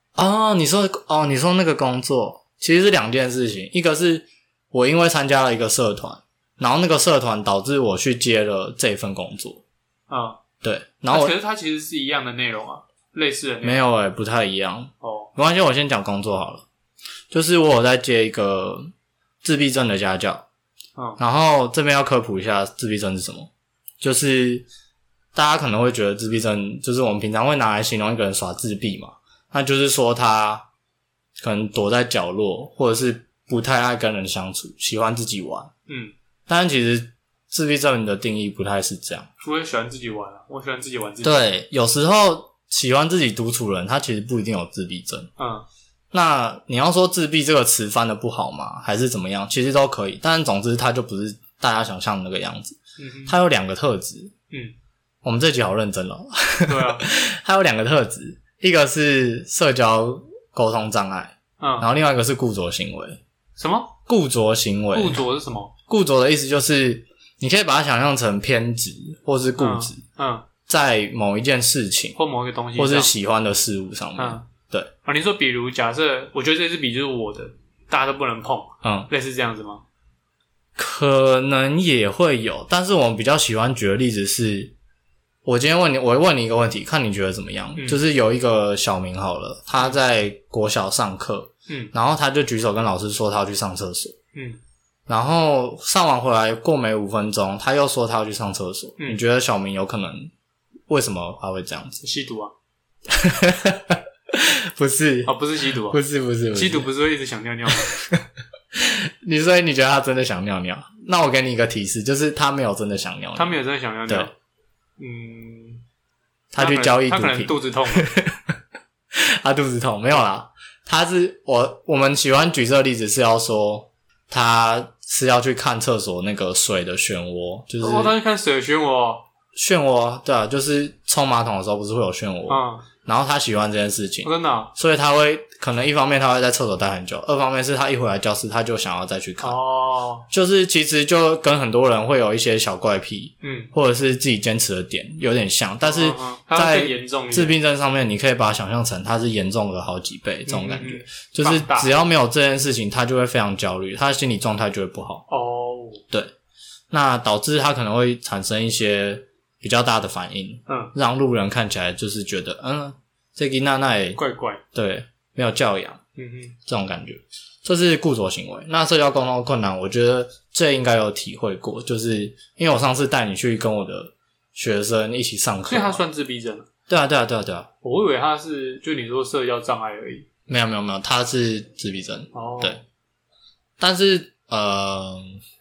啊、你说哦，你说那个工作其实是两件事情，一个是我因为参加了一个社团，然后那个社团导致我去接了这份工作，嗯，对，然后啊我可是它其实是一样的内容啊，类似的内容没有诶、不太一样，哦，没关系，我先讲工作好了。就是我有在接一个自闭症的家教，嗯然后这边要科普一下自闭症是什么。就是大家可能会觉得自闭症，就是我们平常会拿来形容一个人耍自闭嘛，那就是说他可能躲在角落，或者是不太爱跟人相处，喜欢自己玩。嗯，但其实自闭症的定义不太是这样。我也喜欢自己玩啊，我喜欢自己玩自己，，对，有时候喜欢自己独处的人，他其实不一定有自闭症。嗯那你要说自闭这个词翻的不好吗？还是怎么样？其实都可以，但总之它就不是大家想象的那个样子。嗯哼，它有两个特质，嗯，我们这集好认真哦。对啊， 它有两个特质，一个是社交沟通障碍，然嗯，后另外一个是固着行为。什么固着行为，固着是什么？固着的意思就是你可以把它想象成偏执或是固执，嗯，在某一件事情或某一个东西或上，是喜欢的事物上面。嗯对，啊，你说比如假设，我觉得这支笔就是我的，大家都不能碰，嗯类似这样子吗？可能也会有，但是我们比较喜欢举的例子是，我今天问你，我会问你一个问题，看你觉得怎么样？嗯就是有一个小明好了，他在国小上课，嗯然后他就举手跟老师说他要去上厕所，嗯然后上完回来过没五分钟，他又说他要去上厕所。嗯你觉得小明有可能为什么他会 这样子？吸毒啊？不是，哦，不是吸毒啊不，是，不是，不是吸毒不是会一直想尿 尿吗？你所以你觉得他真的想尿尿？那我给你一个提示，就是他没有真的想尿尿，他没有真的想尿对尿，嗯，他去可能交易毒他可能品。肚子痛了，他肚子痛没有啦，他是我我们喜欢举这个例子是要说他是要去看厕所那个水的漩涡， 就是我当时哦看水漩涡，漩涡，对啊，就是冲马桶的时候不是会有漩涡，嗯，然后他喜欢这件事情我，真的啊所以他会可能一方面他会在厕所待很久，二方面是他一回来教室他就想要再去看，哦，就是其实就跟很多人会有一些小怪癖嗯，或者是自己坚持的点有点像，但是嗯嗯它在更严重一自点，闭症上面，你可以把它想象成它是严重了好几倍这种感觉。嗯嗯嗯就是放大只要没有这件事情，他就会非常焦虑，他的心理状态就会不好，哦，那导致他可能会产生一些比较大的反应，嗯，让路人看起来就是觉得，嗯，这个娜娜也怪怪，对没有教养嗯哼，这种感觉，这是固着行为。那社交沟通困难，我觉得这应该有体会过，就是因为我上次带你去跟我的学生一起上课所以嘛，他算自闭症了，对啊，对啊，对啊，对啊，我以为他是就你说社交障碍而已，没有没有没有，他是自闭症。哦，对，但是呃，